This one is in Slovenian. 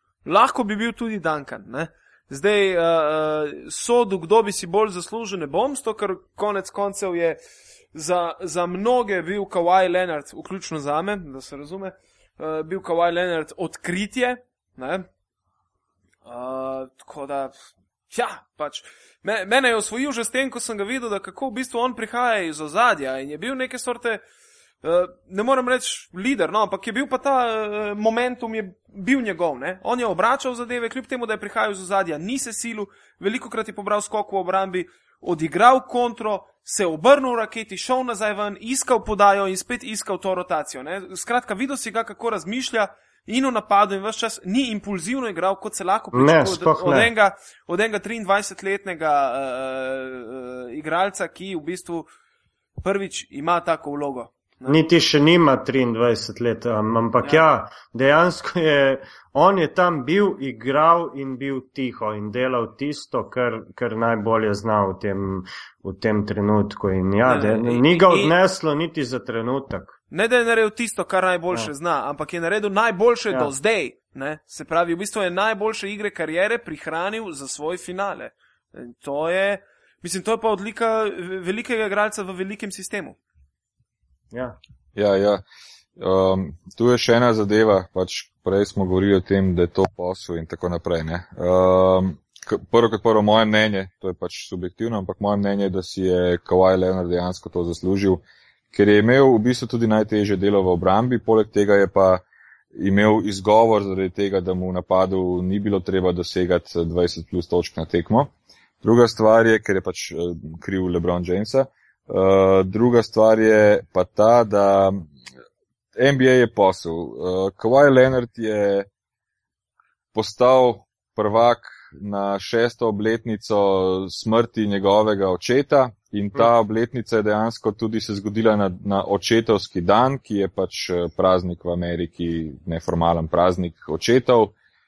lahko bi bil tudi Duncan. Ne? Zdaj, uh, sodu, kdo bi si bolj zaslužil, ne bom, to, ker konec koncev je za, za mnoge bil Kawhi Leonard, vključno za me, da se razume, uh, bil Kawhi Leonard odkritje. Ne? Uh, tako da, ja, pač. Me, mene je osvojil že s tem, ko sem ga videl, da kako v bistvu on prihaja iz ozadja in je bil neke sorte, uh, ne morem reči, lider, no, ampak je bil pa ta uh, momentum, je bil njegov, ne. On je obračal zadeve, kljub temu, da je prihajal iz ozadja, ni se silu, veliko krat je pobral skok v obrambi, odigral kontro, se obrnil v raketi, šel nazaj ven, iskal podajo in spet iskal to rotacijo. Ne? Skratka, videl si ga, kako razmišlja in v napadu in vse čas ni impulzivno igral, kot se lahko pričakuje od, od enega, od enega 23-letnega uh, uh, igralca, ki v bistvu prvič ima tako vlogo. Niti še nima 23 let, ampak ja. ja, dejansko je, on je tam bil, igral in bil tiho in delal tisto, kar, kar najbolje zna v tem, v tem trenutku. In ja, de, ni ga odneslo niti za trenutek. Ne, da je naredil tisto, kar najboljše ja. zna, ampak je naredil najboljše ja. do zdaj. Ne? Se pravi, v bistvu je najboljše igre karijere prihranil za svoj finale. In to je, mislim, to je pa odlika velikega igralca v velikem sistemu. Ja, ja. ja. Um, tu je še ena zadeva, pač prej smo govorili o tem, da je to posel in tako naprej. Um, prvo kot prvo, moje mnenje, to je pač subjektivno, ampak moje mnenje je, da si je Kawhi Leonard dejansko to zaslužil, ker je imel v bistvu tudi najtežje delo v obrambi, poleg tega je pa imel izgovor zaradi tega, da mu v napadu ni bilo treba dosegati 20 plus točk na tekmo. Druga stvar je, ker je pač eh, kriv LeBron Jamesa. Uh, druga stvar je pa ta, da NBA je posel. Uh, Kawhi Leonard je postal prvak na šesto obletnico smrti njegovega očeta in ta hm. obletnica je dejansko tudi se zgodila na, na očetovski dan, ki je pač uh, praznik v Ameriki, neformalen praznik očetov.